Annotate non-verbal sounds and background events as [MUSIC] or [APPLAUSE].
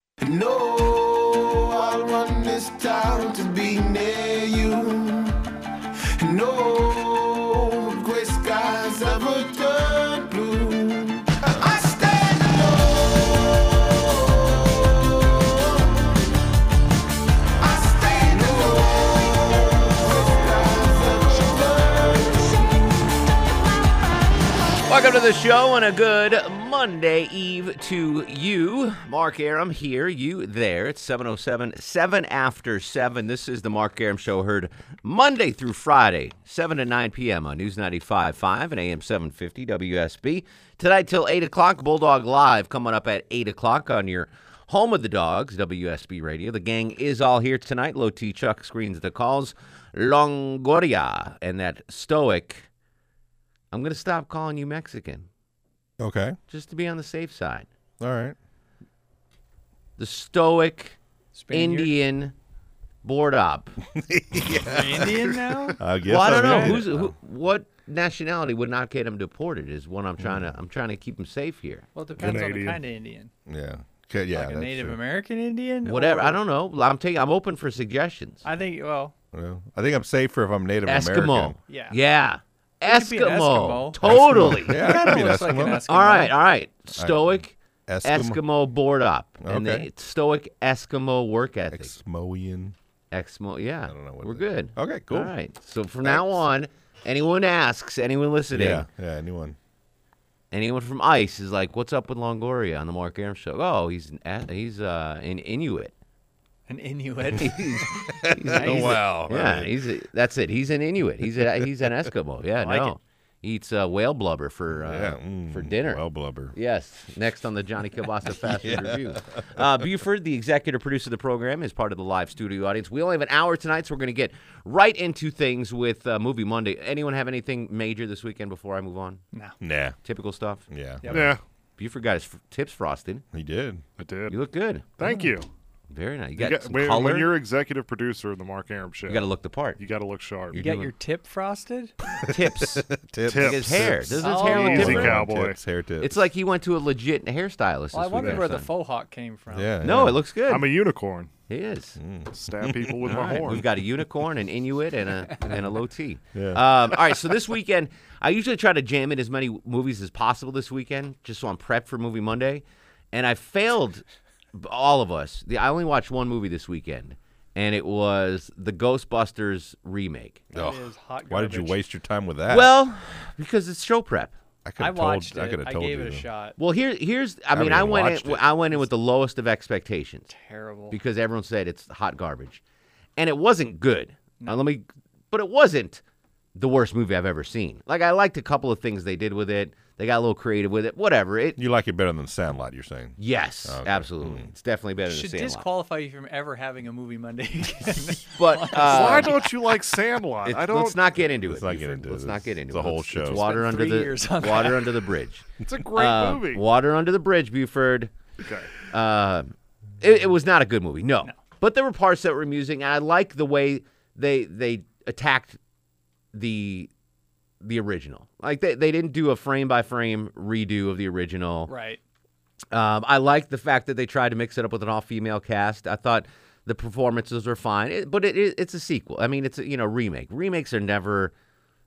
No, I want this town to be near you. No gray skies ever turn blue. I stand alone. I stand Welcome to the show and a good Monday Eve to you. Mark Aram here, you there. It's 707, 7 after 7. This is the Mark Aram Show, heard Monday through Friday, 7 to 9 p.m. on News 95.5 and AM 750 WSB. Tonight till 8 o'clock, Bulldog Live coming up at 8 o'clock on your home of the dogs, WSB Radio. The gang is all here tonight. Low T Chuck screens the calls. Longoria and that stoic. I'm going to stop calling you Mexican Okay. just to be on the safe side. All right. The stoic Spaniard? Indian board op. [LAUGHS] Indian now? [LAUGHS] I guess well, I don't know I'm in. who's who, what nationality would not get him deported is what I'm trying to I'm trying to keep him safe here. Well, it depends on Canadian. the kind of Indian. Yeah. Okay, yeah. Like a that's Native true. American Indian? Whatever. or- I don't know. I'm taking I'm open for suggestions. I think, well, Well, I think I'm safer if I'm Native Eskimo. American. Yeah. Yeah. You could be an Eskimo. [LAUGHS] Eskimo. Totally. Yeah, I kind can of be looks like an Eskimo. Eskimo. All right, all right. Stoic Eskimo. Eskimo, board up. And Okay. the stoic Eskimo work ethic. Eskimoian. Eskimo, yeah. I don't know what We're that- good. Okay, cool. All right. So from now on, anyone asks, anyone listening, Yeah. Yeah. Anyone? anyone from ICE is like, "What's up with Longoria on the Mark Aram show?" Oh, he's an, a- he's uh, an Inuit. An [LAUGHS] Inuit. [LAUGHS] Oh, He's a- wow. yeah, Right. he's a, that's it. He's an Inuit. He's a, he's [LAUGHS] an Eskimo. Yeah, like no, he eats uh, whale blubber for uh, Yeah, mm, for dinner. Well, blubber. Yes. Next on the Johnny [LAUGHS] Kibasa Fast Food Review. Uh, Buford, the executive producer of the program, is part of the live studio audience. We only have an hour tonight, so we're going to get right into things with uh, Movie Monday. Anyone have anything major this weekend before I move on? no. Nah. Typical stuff. Yeah. Yep. Yeah, Buford got his f- tips frosted. He did. I did. You look good. Thank you. Very nice. You You got got- some when, color. when you're executive producer of the Mark Aram show, you got to look the part. you gotta look sharp. You You do got your tip frosted? [LAUGHS] [LAUGHS] Tips. Look Tips. at his hair. Doesn't his Oh. hair look Easy different? cow. cowboy. Tips, hair tips. It's like he went to a legit hairstylist. Well, I wondered this weekend, where the son. faux hawk came from. Yeah. No, yeah. it looks good. I'm a unicorn. he is. Mm. [LAUGHS] Stab people with All my right, horn. We've got a unicorn, an Inuit, and a and a low T. [LAUGHS] Yeah. Um, all right. So this weekend, I usually try to jam in as many movies as possible this weekend, just so I'm prepped for Movie Monday. And I failed b- all of us. The, I only watched one movie this weekend, and it was the Ghostbusters remake. Ugh. It is hot Why did you garbage. waste your time with that? Well, because it's show prep. I could I have watched told, I it. could I, have told gave you. it a shot. Well, here here's. I, mean, haven't I even went watched in, it. I went in with the lowest of expectations. Terrible. because everyone said it's hot garbage, and it wasn't good. Now, let me, but it wasn't the worst movie I've ever seen. Like I liked a couple of things they did with it. They got a little creative with it. Whatever. It. You like it better than Sandlot, you're saying? Yes, Okay. Hmm. absolutely. It's definitely better Should than Sandlot. disqualify you from ever having a movie Monday [LAUGHS] [LAUGHS] again. But Why uh, don't you like Sandlot? it's- I don't. let's not get into Let's it. not get Buford. into let's this. not get into It's a it. whole Let's- show. It's It's water been under three the years on water under the bridge. It's a great Uh, movie. Water under the bridge, Buford. Okay. Uh, it, it was not a good movie, no. But there were parts that were amusing, and I like the way they they attacked the the original. Like they, they didn't do a frame by frame redo of the original. right. Um, I liked the fact that they tried to mix it up with an all female cast. I thought the performances were fine, it, but it, it, it's a sequel. I mean, it's a, you know remake. Remakes are never